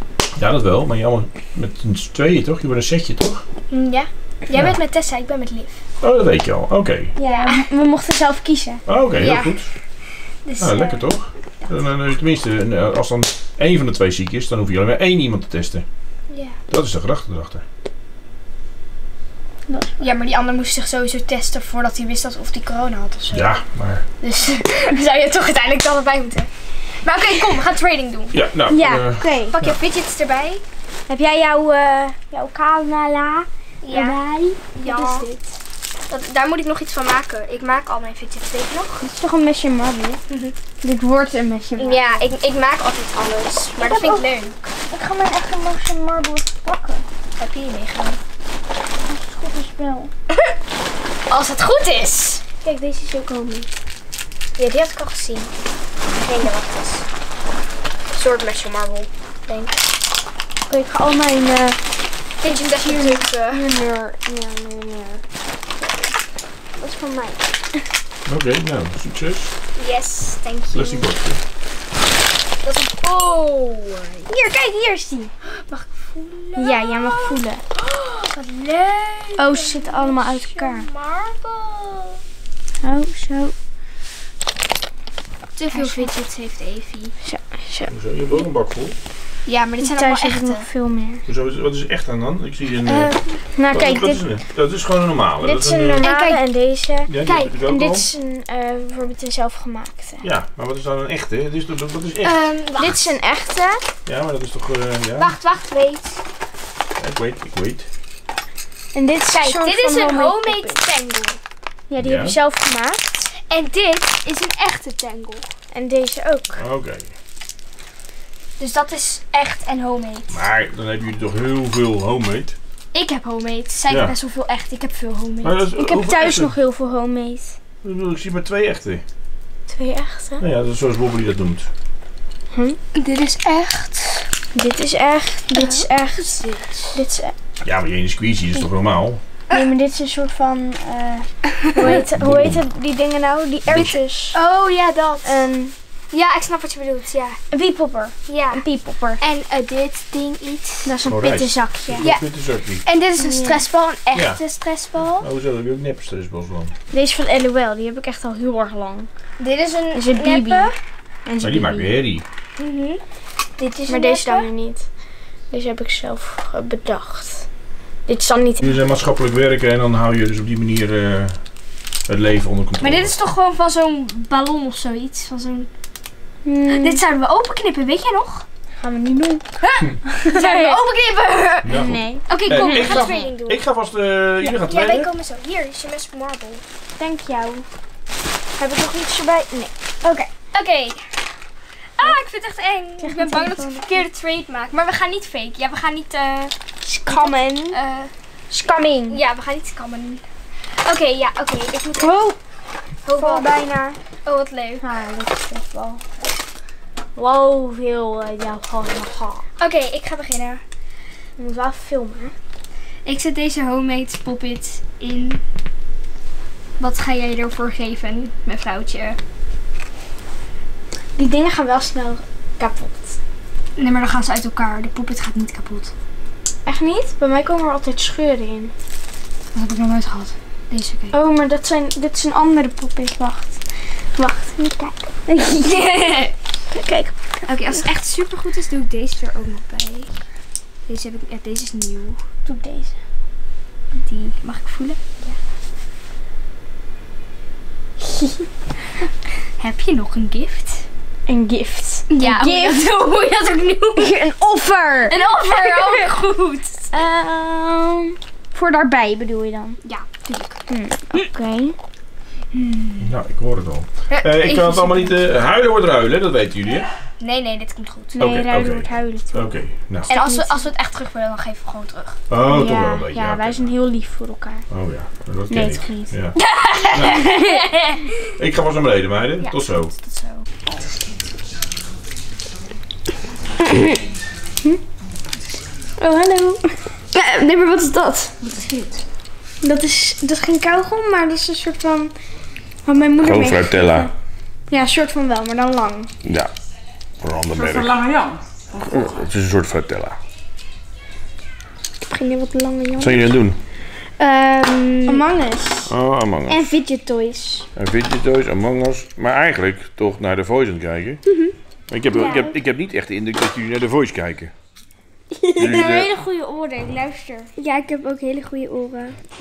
Ja, dat wel. Maar je allemaal met z'n tweeën, toch? Je wordt een setje, toch? Mm, Ja. Jij Ja. bent met Tessa, ik ben met Liv. Oh, dat weet je al. Oké. Ja, we mochten zelf kiezen. Oh, Oké, heel Ja. goed. Dus, Nou, eh, lekker toch? Dan, dan, tenminste, eh, als dan één van de twee ziek is, dan hoef je alleen maar één iemand te testen. ja. Dat is de gedachte erachter. Ja, maar die ander moest zich sowieso testen voordat hij wist dat of hij corona had of zo. Ja, maar... Dus dan zou je toch uiteindelijk er allebei moeten. Maar oké, kom, we gaan trading doen. Ja, nou... Ja, eh, oké. Pak je fidgets erbij. Heb jij jouw, eh jouw kanala Ja. erbij? Ja. Wat is dit? Dat, daar moet ik nog iets van maken. Ik maak al mijn fidgets, weet je nog? Dit is toch een mesje marble? Mhm. Dit wordt een mesje marble. Ja, ik, ik maak altijd alles. Maar dat vind ik leuk. Ik ga mijn echte mesje marble pakken. Heb je die meegenomen? Als het goed is wel. Als het goed is. Kijk, deze is ook homie. Ja, die had ik al gezien. Geen het is. Een soort mesje marble, denk ik. Oké, ik ga al mijn eh Vind je hem leuk? eh. Dat is van mij. Oké, nou, succes. Yes, thank you. Plastic bordje. Dat is een... Oh, Hier, kijk, hier is die. mag ik voelen? Ja, jij mag voelen. Wat leuk. Oh, ze zitten allemaal uit elkaar. Marble. Oh, zo. Te veel fidgets heeft Evie. Zo, zo. Hoezo? Je hebt ook een bak vol. Ja, maar dit zijn Thuis allemaal echte. nog veel meer. Hoezo, wat is er echt aan dan? Ik zie een... Eh, eh, Nou, wat- kijk, wat dit? Dat is gewoon een normale. dit dat is een eh, normale En kijk. en deze. Ja, die Kijk, heb ik ook En dit al. is een, eh, bijvoorbeeld een zelfgemaakte. Ja, maar wat is dan een echte? Dit is, dat is echt. ehm. Dit is een echte. Ja, maar dat is toch... eh, ja. Wacht, wacht, weet. Ik weet, ik weet. En dit is Kijk, dit is een homemade tangle. Ja, die Ja. heb je zelf gemaakt. En dit is een echte tangle. En deze ook. Oké. Dus dat is echt en homemade. Maar dan hebben jullie toch heel veel homemade. Ik heb homemade. Zij Ja. hebben best wel veel echt. Ik heb veel homemade. Is- Ik heb thuis echte? nog heel veel homemade. Ik bedoel, Ik zie maar twee echte. Twee echte. Nou ja, dat is zoals Bobby dat noemt. Dit is echt. Dit is echt. Dit is echt. Dit is echt. Ja, maar je ene squeezie is toch normaal? Nee, maar dit is een soort van. eh, hoe, heet, hoe heet het, die dingen nou? Die erwtjes. Oh ja, dat. Een, ja, ik snap wat je bedoelt. Ja. een piepopper. Ja. Een piepopper. En eh, dit ding iets. Dat is een Oh, pittenzakje. Ja. Dit is niet. En dit is een Ja. stressbal. Een echte stressbal. Oh, hoezo? Heb je ook nepstressbals van? Deze van LOL, die heb ik echt al heel erg lang. Dit is een is een neppe. Bibi. En Maar zijn die maakt weer herrie. Mhm. Dit is Maar een deze neppe. dan weer niet. Deze heb ik zelf eh, bedacht. Dit is dan niet. Jullie zijn maatschappelijk werken en dan hou je dus op die manier eh, het leven onder controle. Maar dit is toch gewoon van zo'n ballon of zoiets? Van zo'n... Hmm, Dit zouden we openknippen, weet jij nog? gaan we niet doen. Dit zouden we openknippen! Ja. Nee, Oké, kom, ik we ga- doen. Ik ga vast, eh jullie gaan ja, wij komen zo. Hier is je mes marble. dank jou. Heb ik nog iets erbij? Nee. Oké. Ah, ik vind het echt eng. Ik ben bang dat ik een verkeerde trade maak. Maar we gaan niet fake. Ja, we gaan niet... eh Scammen. eh, Scamming. ja, we gaan niet scammen. Oké, ja, oké. Ik moet... Oh, Oh, val bijna. oh, wat leuk. Ah, dat is echt wel. Wow, veel. eh, ja. Oké, ik ga beginnen. Je moet wel filmen. Ik zet deze homemade poppet in. Wat ga jij ervoor geven, mevrouwtje? Die dingen gaan wel snel kapot. Nee, maar dan gaan ze uit elkaar. De poppet gaat niet kapot. Echt niet? Bij mij komen er altijd scheuren in. Dat heb ik nog nooit gehad. Deze keer. Oh, maar dat zijn, dit is een andere poppet. Wacht. Wacht, niet kijken. Kijk. Oké, als het echt super goed is, doe ik deze er ook nog bij. Deze, heb ik, ja, deze is nieuw. Doe deze. Die mag ik voelen? Ja. heb je nog een gift? Een gift. Ja, hoe je dat- hoe je dat ook noemt. Een offer. Een offer, oh goed. Ehm, voor daarbij bedoel je dan? Ja, tuurlijk. Hm, Oké. Nou, ik hoor het al. Eh, ik kan het allemaal niet... eh, huilen wordt ruilen, dat weten jullie, hè? Nee, nee, dit komt goed. Nee, ruilen wordt huilen. Oké, nou. En als we, als we het echt terug willen, dan geven we gewoon terug. Oh, toch wel een beetje. ja, wij zijn heel lief voor elkaar. Oh ja, dat ken Nee, ik. toch niet? Ja. Nou, ik ga vast naar beneden, meiden. Ja. Tot zo. Tot zo. Oh, hallo. nee, maar wat is dat? Dat is, dat is geen kauwgom, maar dat is een soort van... Wat mijn moeder Gewoon. Fruitella. Ja, een soort van wel, maar dan lang. Ja, voor een Voor merk. Lange Jan. Het is een soort Fruitella. Ik heb geen idee wat lange Wat Jan zijn jullie aan het doen? Ehm Among Us. Oh, Among Us. En fidget toys. En Fidget Toys, Among Us. Maar eigenlijk toch naar The Voice aan het kijken. Ik, heb, ik, heb, ik heb niet echt de indruk dat jullie naar The Voice kijken. Jullie, eh, hele goede oren, ik luister. Ja, ik heb ook hele goede oren.